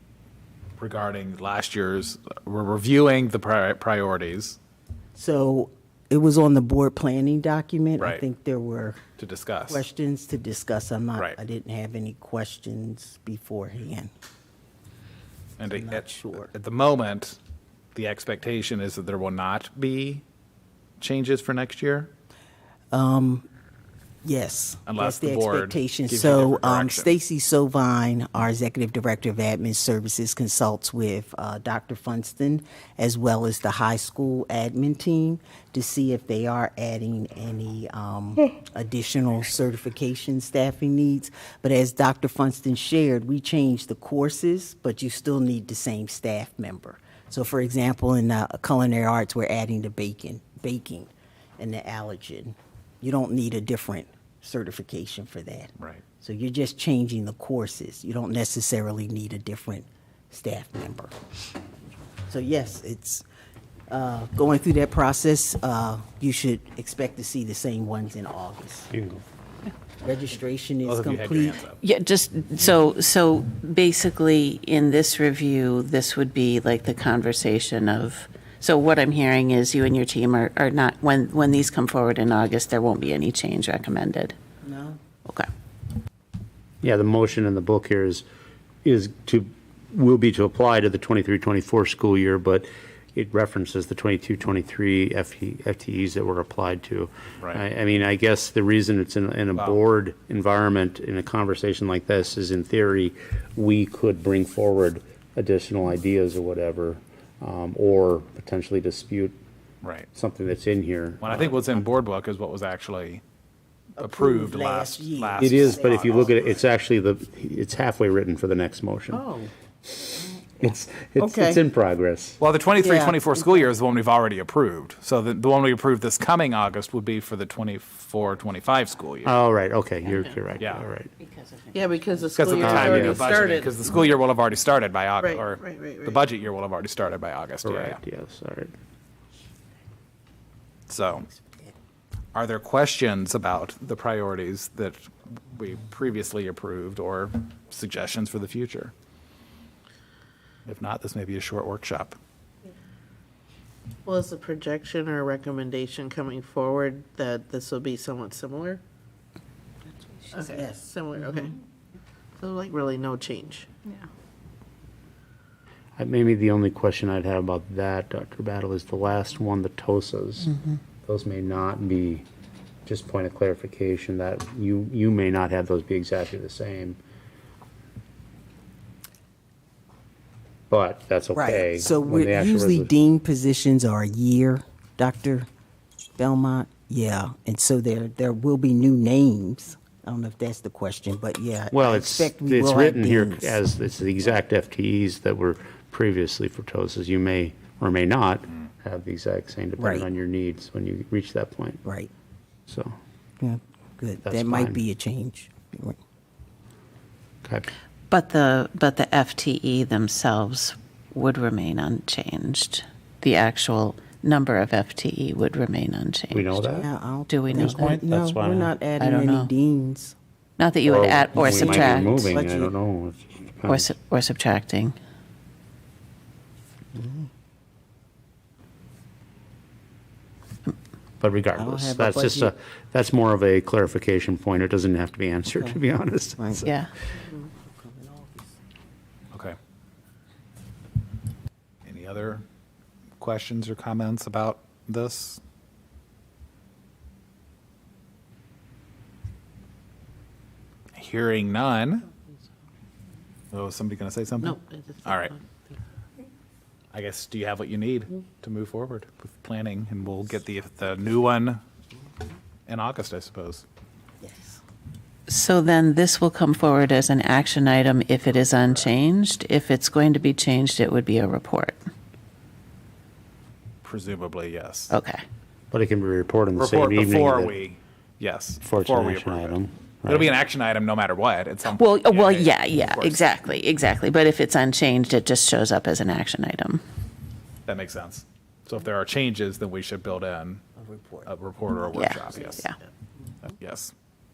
regarding last year's, we're reviewing the pri- priorities So it was on the board planning document. I Right. think there were to discuss. questions to discuss. I'm not, Right. I didn't have any questions beforehand. And I'm not at- sure. At the moment, the expectation is that there will not be changes for next year? Yes. Unless that's the board expectation. gives you So different um, direction. Stacy Sovine, our Executive Director of Admin Services, consults with uh, Dr. Funston as well as the high school admin team to see if they are adding any um, additional certification staffing needs. But as Dr. Funston shared, we changed the courses, but you still need the same staff member. So for example, in uh, culinary arts, we're adding the bacon, baking and the allergen. You don't need a different certification for that. Right. So you're just changing the courses. You don't necessarily need a different staff member. So yes, it's uh, going through that process. Uh, You should expect to see the same ones in August. Registration Both is of you had your complete. hands up. Yeah, just, so, so basically, in this review, this would be like the conversation of, so what I'm hearing is you and your team are, are not, when, when these come forward in August, there won't be any change recommended? No? Okay. Yeah, the motion in the book here is, is to, will be to apply to the 23-24 school year, but it references the 22-23 FTE FTEs that were applied to. Right. I, I mean, I guess the reason it's in, in a board environment, in a conversation like this, is in theory, we could bring forward additional ideas or whatever, um, or potentially dispute Right. something that's in here. Well, I think what's in board book is what was actually approved Approved last, last year. last. It is, but if you look at it, it's actually the, it's halfway written for the next motion. Oh. Oh, It's, it's, it's Okay. in progress. Well, the 23, Yeah. 24 school year is the one we've already approved. So the, the one we approved this coming August would be for the 24, 25 school year. All right, okay, you're correct, Yeah. all right. Yeah, because the Because school of the year's timing already of budgeting, started. because the school year will have already started by August, Right, or right, right, the right. budget year will have already started by August, yeah. Correct, yes, all right. So, are there questions about the priorities that we previously approved or suggestions for the future? If not, this may be a short workshop. Was the projection or recommendation coming forward that this will be somewhat similar? Okay, Yes. similar, okay. So like really no change. I- Maybe the only question I'd have about that, Dr. Battle, is the last one, the TOSAs. Mm-hmm. Those may not be, just point of clarification, that you, you may not have those be exactly the same. But that's okay. Right. So when the we're actual usually resolu- dean positions are a year, Dr. Belmont. Yeah. And so there, there will be new names. I don't know if that's the question, but yeah. I Well, it's, expect we it's will have written here deans. as, it's the exact FTEs that were previously for TOSAs. You may or may not have the exact same, Mm. depending Right. on your needs when you reach that point, Right. so. Yeah, good. That's That might fine. be a change. Right. okay. But the, but the FTE themselves would remain unchanged. The actual number of FTE would remain unchanged. We know that? Yeah, I don't. Do we know think- that? No, That's why we're I- not I adding don't any know. deans. Not that you would add we or might be subtract, Moving, I But you- don't know. or su- or subtracting. But regardless, have a that's just a, budget. that's more of a clarification point. It doesn't have to be answered, to be honest. Right. So- Yeah. Okay. Any other questions or comments about this? Hearing none. Oh, is somebody going to say something? No. Mm-hmm. I just- All right. I guess, do you have what you need to move forward with planning? And we'll get the, the new one in August, I suppose. Yes. So then this will come forward as an action item if it is unchanged. If it's going to be changed, it would be a report. Presumably, yes. Okay. But it can be reported in the same Report evening. before that- we, yes. Before it's before an we action approve it. item, It'll be right. an action item no matter what at some. Well, uh, point. well, yeah, yeah, of course. exactly, exactly. But if it's unchanged, it just shows up as an action item. That makes sense. So if there are changes, then we should build in report. a report or a Yeah. workshop, yes. Yeah. Yes.